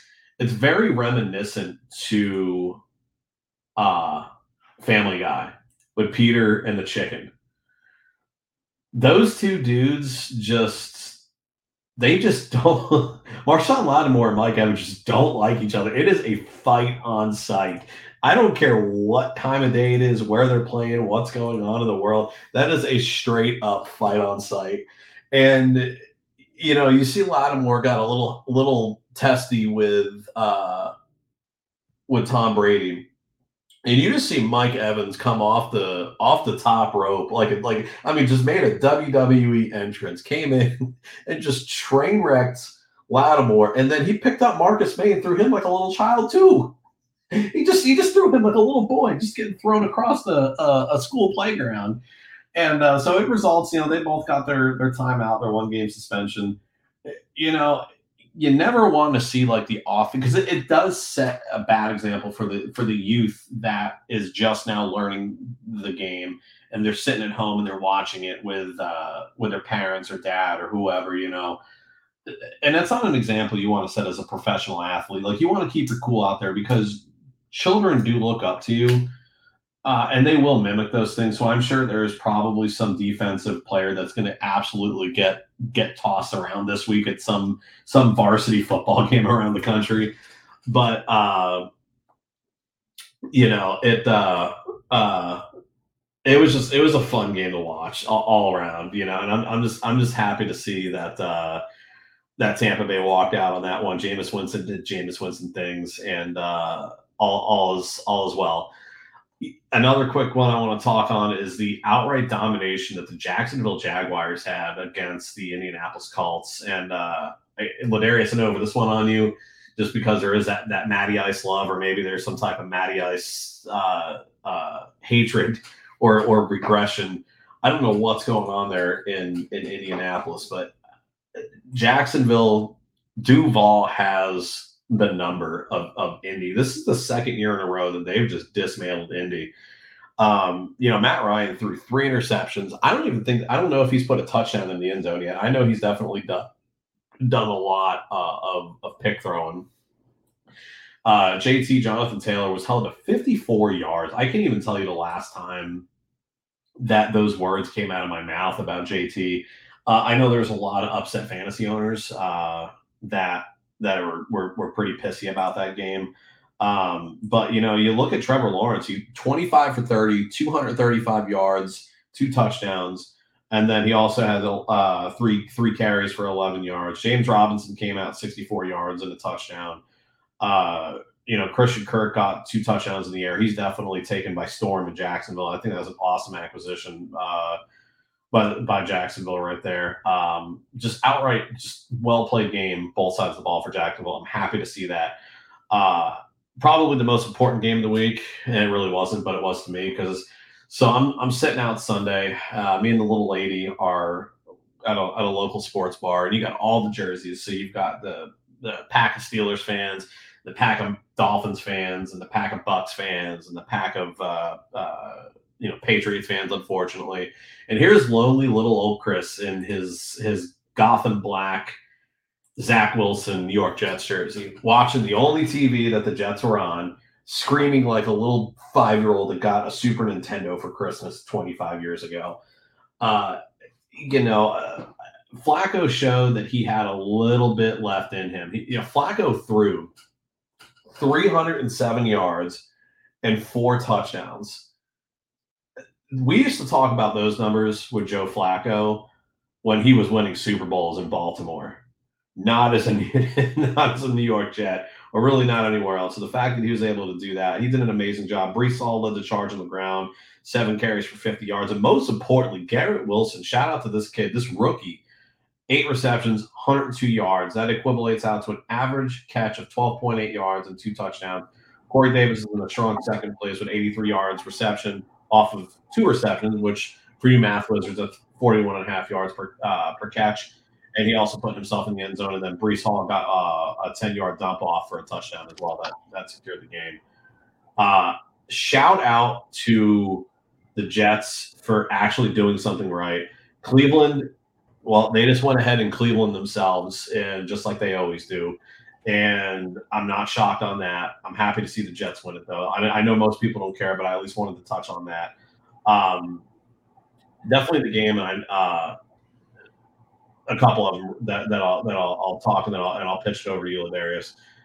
it's very reminiscent to uh Family Guy with Peter and the chicken. Those two dudes just they just don't Marshon Lattimore and Mike Evans just don't like each other. It is a fight on site. I don't care what time of day it is, where they're playing, what's going on in the world. That is a straight up fight on site. And you know, you see Lattimore got a little little testy with uh with Tom Brady. And you just see Mike Evans come off the off the top rope, like like I mean, just made a WWE entrance, came in and just train wrecked Lattimore, and then he picked up Marcus Maye and threw him like a little child too he just he just threw him like a little boy, just getting thrown across the uh, a school playground. And uh, so it results, you know, they both got their their timeout, their one game suspension. You know, you never want to see like the off because it, it, does set a bad example for the for the youth that is just now learning the game and they're sitting at home and they're watching it with uh, with their parents or dad or whoever, you know. And that's not an example you want to set as a professional athlete. Like you want to keep your cool out there because children do look up to you uh, and they will mimic those things. So I'm sure there's probably some defensive player that's going to absolutely get get tossed around this week at some some varsity football game around the country. But uh, you know, it uh, uh, it was just it was a fun game to watch all, all around. You know, and I'm I'm just I'm just happy to see that. Uh, that Tampa Bay walked out on that one. Jameis Winston did Jameis Winston things, and uh, all all is all is well. Another quick one I want to talk on is the outright domination that the Jacksonville Jaguars had against the Indianapolis Colts. And uh, Ladarius, I know this one on you, just because there is that that Matty Ice love, or maybe there's some type of Matty Ice uh, uh, hatred or or regression. I don't know what's going on there in in Indianapolis, but Jacksonville Duval has the number of, of Indy. This is the second year in a row that they've just dismantled Indy. Um, you know, Matt Ryan threw three interceptions. I don't even think I don't know if he's put a touchdown in the end zone yet. I know he's definitely done done a lot uh, of, of pick throwing. Uh, JT Jonathan Taylor was held to 54 yards. I can't even tell you the last time that those words came out of my mouth about JT. Uh, I know there's a lot of upset fantasy owners uh, that that were, were, were pretty pissy about that game. Um, but you know, you look at Trevor Lawrence, you 25 for 30, 235 yards, two touchdowns, and then he also had uh, three three carries for 11 yards. James Robinson came out 64 yards and a touchdown. Uh, you know, Christian Kirk got two touchdowns in the air. He's definitely taken by storm in Jacksonville. I think that was an awesome acquisition. Uh, by, by Jacksonville right there. Um, just outright, just well played game, both sides of the ball for Jacksonville. I'm happy to see that. Uh, probably the most important game of the week, and it really wasn't, but it was to me because. So I'm I'm sitting out Sunday. Uh, me and the little lady are at a, at a local sports bar, and you got all the jerseys. So you've got the the pack of Steelers fans, the pack of Dolphins fans, and the pack of Bucks fans, and the pack of uh, uh, you know Patriots fans, unfortunately. And here's lonely little old Chris in his his Gotham black Zach Wilson New York Jets jersey, watching the only TV that the Jets were on, screaming like a little five year old that got a Super Nintendo for Christmas 25 years ago. Uh, you know, uh, Flacco showed that he had a little bit left in him. He, you know, Flacco threw 307 yards and four touchdowns we used to talk about those numbers with Joe Flacco when he was winning Super Bowls in Baltimore, not as a not as a New York Jet, or really not anywhere else. So the fact that he was able to do that, he did an amazing job. Breece Hall led the charge on the ground, seven carries for 50 yards, and most importantly, Garrett Wilson. Shout out to this kid, this rookie, eight receptions, 102 yards. That equivalates out to an average catch of 12.8 yards and two touchdowns. Corey Davis is in a strong second place with 83 yards reception off of two receptions, which for you math wizards, that's 41 and a half yards per uh, per catch. And he also put himself in the end zone. And then Breece Hall got uh, a 10 yard dump off for a touchdown as well. That, that secured the game. Uh, shout out to the Jets for actually doing something right. Cleveland, well, they just went ahead and Cleveland themselves, and just like they always do. And I'm not shocked on that. I'm happy to see the Jets win it, though. I, I know most people don't care, but I at least wanted to touch on that. Um, definitely the game, and I, uh, a couple of them that, that I'll that I'll, I'll talk and then I'll, and I'll pitch it over to you, Ladarius.